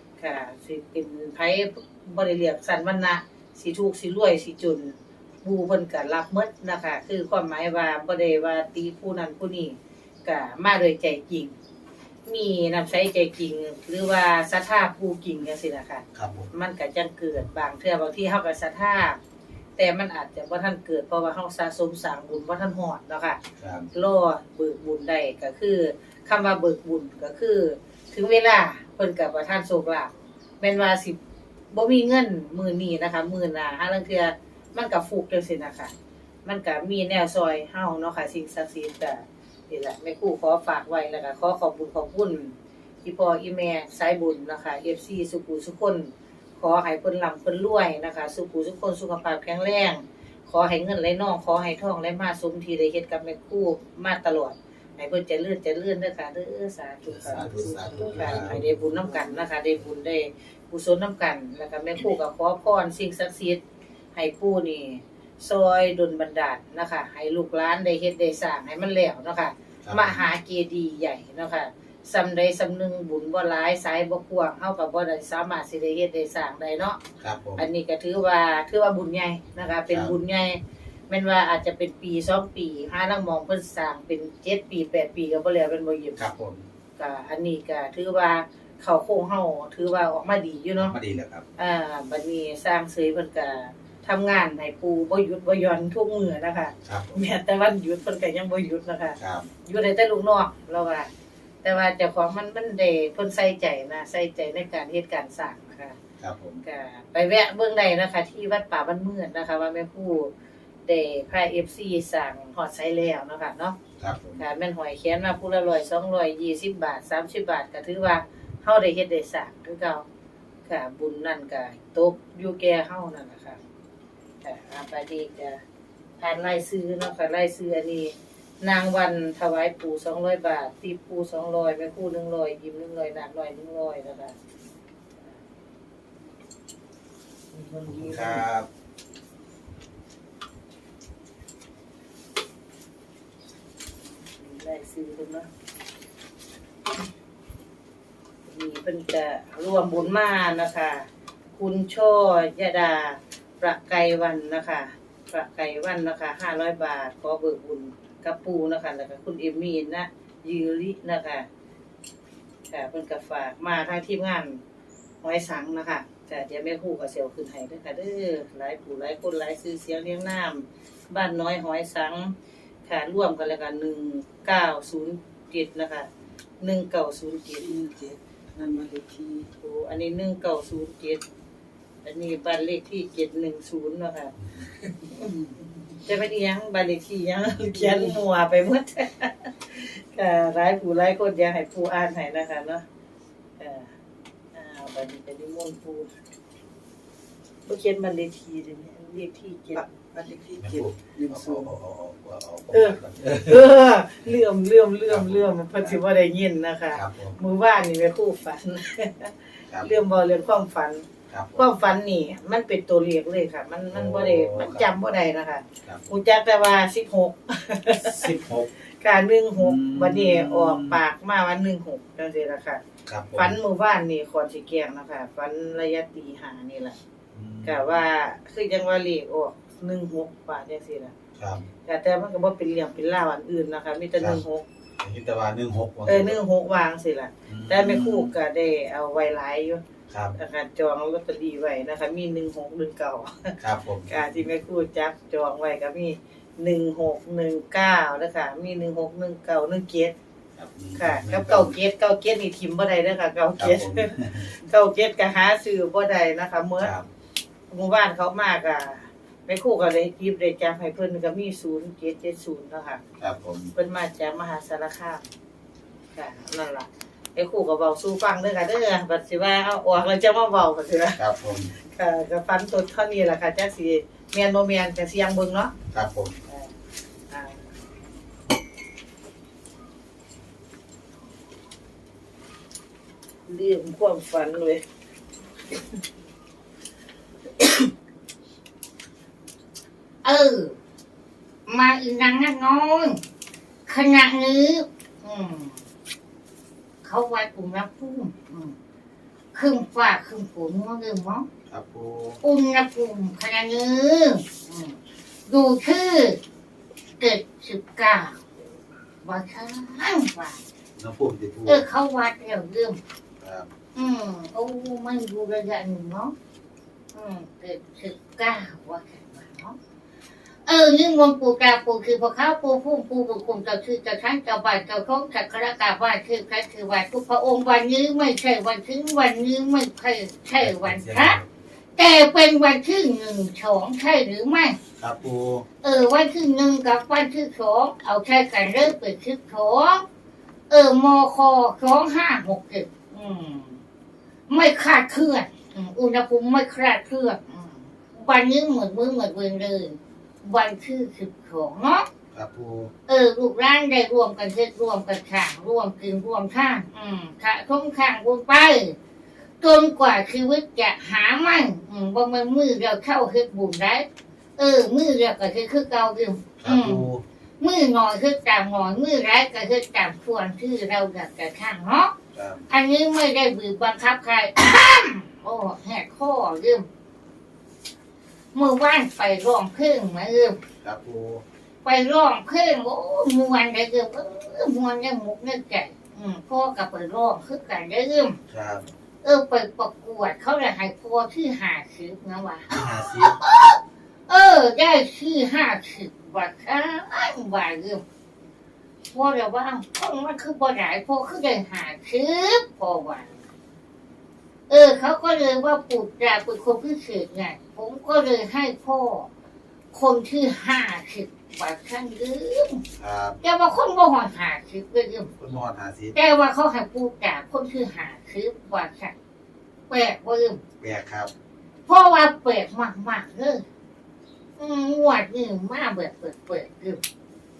ค่ะสิเป็นไผบ่ได้เรียกสันวรรณะสิทุกข์สิรวยสิจนปูเพิ่นก็รับหมดนะคะ คือความหมายว่าบ่ได้ว่าตีผู้นั้นผู้นี้ก็มาโดวยใจจริง มีน้ำใสใจจริง หรือว่าศรัทธาผู้จริงจังซี่นะคะครับผมมันก็จังเกิดบางเทื่อบางที่เฮาก็ศรัทธา แต่มันอาจจะบ่ทันเกิดเพราะว่าเฮาสะสมสร้างบุญบ่ทันฮอดเนาะค่ะครับรอเบิกบุญได้ก็คือคำว่าเบิกบุญก็คือ ถึงเวลาเพิ่นกับประทานโชคลาภแม่นว่าสิบ่มีเงินมื้อนี้นะคะมื้อหน้าหาลางเทื่อมันก็ฟุกจังซี่นะคะมันก็มีแนวซอยเฮาเนาะค่ะสิ่งศักดิ์สิทธิ์ก็นี่แหละแม่ครูขอฝากไว้แล้วก็ขอขอบคุณขอบคุณที่พ่ออีแม่สายบุญนะคะ FC สุขุสุขคน ขอให้เพิ่นร่ำเพิ่นรวยนะคะ สุขุสุขคนสุขภาพแข็งแรง ขอให้เงินไหลนองขอให้ทองไหลมาสมทีได้เฮ็ดกับแม่ครู่มาตลอดให้เพิ่นเจริญเจริญเด้อค่ะเด้อสาธุค่ะสาธุสาธุค่ะให้ได้บุญนํกันนะคะ ได้บุญได้กุศลนํกันแล้วก็แม่ครู่ก็ขอพรสิ่งศักดิ์สิทธิ์ให้ปู่นี่ซอยดลบันดาลนะคะ ให้ลูกหลานได้เฮ็ดได้สร้างให้มันแล้วเนาะค่ะครับมหาเจดีย์ใหญ่เนาะค่ะ สำใดสำหนึงบุญบ่หลายสายบ่กว้างเฮาก็บ่ได้สามารถสิได้เฮ็ดได้สร้างได้เนาะ ครับผม อันนี้ก็ถือว่าถือว่าบุญใหญ่นะคะ เป็นครับ บุญใหญ่แม่นว่าอาจจะเป็นปีสองปีห้าลังมองเพิ่นสร้างเป็นเจ็ดปีแปดปีก็บ่แล้วเป็นบ่ยิบครับผมก็อันนี้ก็ถือว่าเขาโค้งเฮาถือว่าออกมาดีอยู่เนาะ มาดีแล้วครับ อ่าบัดนี้สร้างเสยเพิ่นก็ทำงานให้ปูบ่หยุดบ่หย่อนทุกมื้อนะคะ ครับผมแม้แต่วันหยุดเพิ่นก็ยังบ่หยุดนะคะ ครับ อยู่ได้แต่ลูกน้องเราว่า แต่ว่าเจ้าของมันมันได้เพิ่นใส่ใจนะใส่ใจในการเฮ็ดการสร้างนะคะครับผมก็ไปแวะเบื้องใดนะคะ ที่วัดป่าบ้านเมือดนะคะ ว่าแม่ครู่ได้พา FC สั่งฮอดไซแล้วเนาะคะเนาะครับผมค่ะแม่นหอยแขนมาผู้ละร้อยสองร้อยยี่สิบบาทสามสิบบาทก็ถือว่าเฮาได้เฮ็ดได้สร้างคือเก่าค่ะ บุญนั่นก็ตกอยู่แก่เฮานั่นล่ะค่ะค่ะอาปาดีจะผ่านรายซื้อเนาะค่ะรายซื้ออันนี้ นางวันถวายปู่สองร้อยบาท ตีปู่สองร้อยแม่ครู่หนึ่งร้อยยิ้มหนึ่งร้อยนางร้อยหนึ่งร้อยนะคะมีคนยิ้มครับได้ซื้อเพิ่นเนาะนี่เพิ่นจะรวมบุญมานะคะ คุณช่อยดา ประไกวันนะคะ ประไกวันนะคะห้าร้อยบาทขอเบิกบุญ กับปูนะคะแล้วก็คุณเอมมี่นะยืรินะคะค่ะเพิ่นก็ฝากมาทางทีมงานหอยสังนะคะค่ะเดี๋ยวแม่ครู่กับเซลขึ้นให้ด้วยค่ะเด้อหลายผู้หลายคนหลายซื้อเสียงเลี้ยงน้ำบ้านน้อยหอยสังค่ะร่วมกันแล้วกันหนึ่งเก้าศูนย์เจ็ดนะคะหนึ่งเก้าศูนย์เจ็ดที่เจ็ดนั่นมาเลขที่โอ้อันนี้หนึ่งเก้าศูนย์เจ็ดอันนี้บ้านเลขที่เจ็ดหนึ่งศูนย์นะคะ จะไม่ได้ยังบ้านเลขที่ยังเขียนหัวไปหมดค่ะหลายผู้หลายคนอยากให้ผู้อ่านให้นะคะเนาะค่ะอ่าบันนี้เป็นนิมนต์ผู้บ่เขียนบ้านเลขที่เลยเนี่ยเลขที่เจ็ดบ้านเลขที่แม่เจ็ดครูหนึ่งเอาศูนย์เอาเอาเอาเอาเออเออเลื่อมเลื่อมเลื่อมเลื่อมเพิ่นสิบ่ได้ยินนะคะ ครับผมมือว่านนี่แม่ครู่ฝันครับเรื่องบ่เรื่องความฝัน ครับผความมฝันนี่ มันเป็นตัวเลขเลยค่ะ มันมันบ่ได้โอ้มันจำบ่ได้นะคะครับฮู้จักแต่ว่า16สิบหก การอืม16วันนี้ออกปากมาวัน16จังซี่ล่ะค่ะครับผมฝันมื้อวานนี่คอนสิแกล้งนะคะฝันระยะตีห้านี่แหละอืมก็ว่าคือจังว่าเลขออก16บาทจังซี่ล่ะครับแต่แต่มันก็บ่เป็นเรื่องเป็นราวอันอื่นนะคะมีแต่16ฮิตวาหนึ่งหกเออ16วางสิล่ะ แต่แม่ครู่ก็ได้เอาไว้หลายอยู่ ครับ นะคะจองลอตเตอรี่ไว้นะคะ มีหนึ่งหกหนึ่งเก้าครับผม การที่แม่ครู่จับจองไว้ก็มีหนึ่งหกหนึ่งเก้านะคะมีหนึ่งหกหนึ่งเก้าหนึ่งเกียรครับค่ะกับเก้าเกียรเก้าเกียรนี่ทิมบ่ได้เด้อค่ะเก้าครับเกียรผมเก้าเกียรก็หาซื้อบ่ได้นะคะเมื่อ ครับ หมู่บ้านเขามากอะแม่ครู่ก็เลยหยิบได้จับให้เพิ่นก็มีศูนย์เจ็ดเจ็ดศูนย์นาะคะครับผม เพิ่นมาจากมหาสารคามค่ะนั่นล่ะ ไอ้ครู่ก็เว้าสู่ฟังเด้อค่ะเด้อบัดสิว่าเอาออกแล้วจะมาเว้าก็สิว่าครับผมค่ะก็ฟันตัวเท่านี้แหละค่ะจักสิแม่นบ่แม่นก็สิยังเบิ่งเนาะครับผมอ่าอ่าเรื่องความฝันเลย เออ มาอีกนังนักน้อยขณะนี้ อืม เขาไว้กลุ่มรับพุ่มอืมครึ่งฟ้าครึ่งฝนมั้งเรื่องมั้งครับปูอุณหภูมิขณะนี้อืมดูที่เกิดสิบเก้าว่าข้างว่าน้ำพุ่มติดปูเออเขาวัดแล้วเรื่องครับอืมโอ้ไม่ดูระยะหนึ่งเนาะอืมเกิดสิบเก้าว่าแค่ว่าเนาะ เออนี่มนต์ปู่กาปู่คือพอเข้าปู่พุ่มปู่ปู่คุมเจ้าชื่อเจ้าชั้นเจ้าบ้านเจ้าท้องจักรกาว่าคือใครคือว่าทุกพระองค์วันนี้ไม่ใช่วันถึงวันนี้ไม่ใช่ใช่วันพระแต่เป็นวันที่หนึ่งสองใช่หรือไม่ ครับปูเออ วันที่หนึ่งกับวันที่สองเอาใช้กันเริ่มเปิดคลิปสองเออมอคอสองห้าหกเจ็ดอืม ไม่คลาดเคลื่อนอืมอุณหภูมิไม่คลาดเคลื่อนอืมวันนี้เหมือนมือเหมือนเวรเลย วันที่สิบสองเนาะครับปูเออลูกร้านได้รวมกันเฮ็ดรวมกันข่างร่วมกินร่วมท่านอืมขะทุ่มข่างบุญไปจนกว่าชีวิตจะหามันอืมว่ามันมือเราเข้าเฮ็ดบุญได้ เออ มือเราก็คือคือเก่าอยู่ครับปูมือหน่อยคือตามหน่อยมือร้ายก็คือตามควรที่เราอยากจะข้างเนาะครับอันนี้ไม่ได้บีบบังคับใคร โอ้แหกข้อยืมเมื่อวานไปร้องเพลงมายืมครับปูไปร้องเพลงโอ้มวนได้ยืมเออมวนยังมุกนึกใจอืมพ่อกับไปร้องคือกันได้ยืมครับ เออไปประกวดเขาเลยให้พ่อที่หาสิบนะวะที่หาซีเออ ได้ที่ห้าสิบบาทอ้าวบาทยืมพ่อเดี๋ยวว่าอ้าวพ่อมันคือบ่ได้พ่อคือได้หาสิบพ่อว่า เออเขาก็เลยว่าปู่ตาเป็นคนพิเศษไงผมก็เลยให้พ่อ คนที่ห้าสิบบาทขั้นยืมครับแต่ว่าคนบ่หอนหาสิบก็ยืมคุณมอดหาซีแต่ว่าเขาให้ปู่ตาคนที่หาสิบบาทขั้นแปลกว่ายืมแบกครับเพราะว่าแปลกมากๆเลยอืมงวดนี่มาแบบเปิดๆยืม